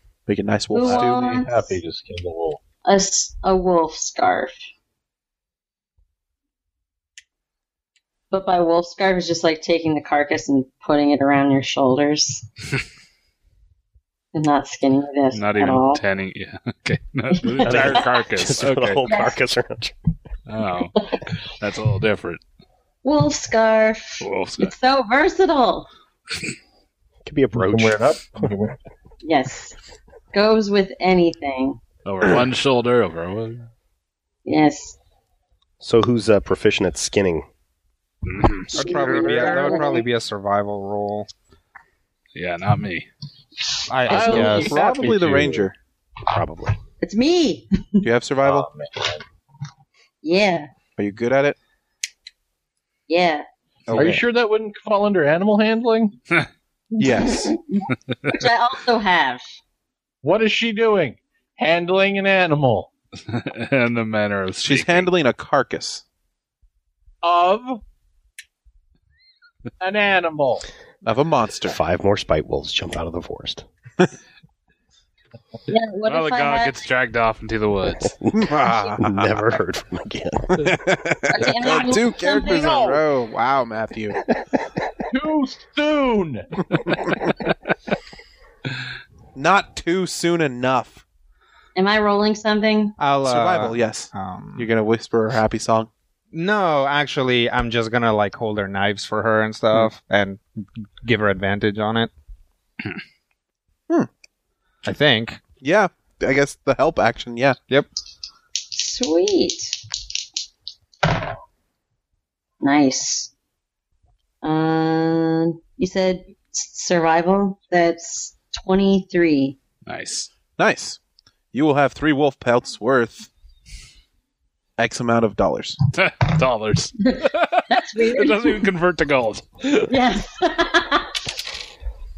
we get nice Who wolf stew. I'd be wants happy to skin the wool. a s- a wolf scarf? But by wolf scarf is just like taking the carcass and putting it around your shoulders, and not skinning it Not at even all. tanning. Yeah. Okay. Not the entire carcass. Just put a Okay. whole carcass around you. Oh, that's a little different. wolf scarf. Well, so- It's so versatile. Could be a You brooch. can wear it up. you can wear- Yes, goes with anything. over one shoulder, over one. Yes. So who's uh, proficient at skinning? Mhm. That'd probably be a, that would probably be a survival roll. Yeah, not me. I, I would guess. be happy Probably the to. ranger. Probably. It's me. Do you have survival? Oh, man. Yeah. Are you good at it? Yeah. Are you Okay. sure that wouldn't fall under animal handling? Yes. Which I also have. What is she doing? Handling an animal and the manner of She's speaking. handling a carcass. of an animal. of a monster. Five more spite wolves jump out of the forest. Yeah, what well, if the I god had gets dragged off into the woods. Never heard from again. Okay, and then Two we'll- characters in a No. row. Oh, Wow, Matthew. Too soon. Not too soon enough. Am I rolling something? I'll, uh, Survival, yes. Um, You're gonna whisper her happy song. no, actually, I'm just gonna like hold her knives for her and stuff, and give her advantage on it. Hmm. I think. Yeah, I guess the help action. Yeah, Sweet. Nice. Um, you said s- survival. That's twenty-three. nice. nice. You will have three wolf pelts worth x amount of dollars. Dollars. That's It weird. doesn't even convert to gold. yes.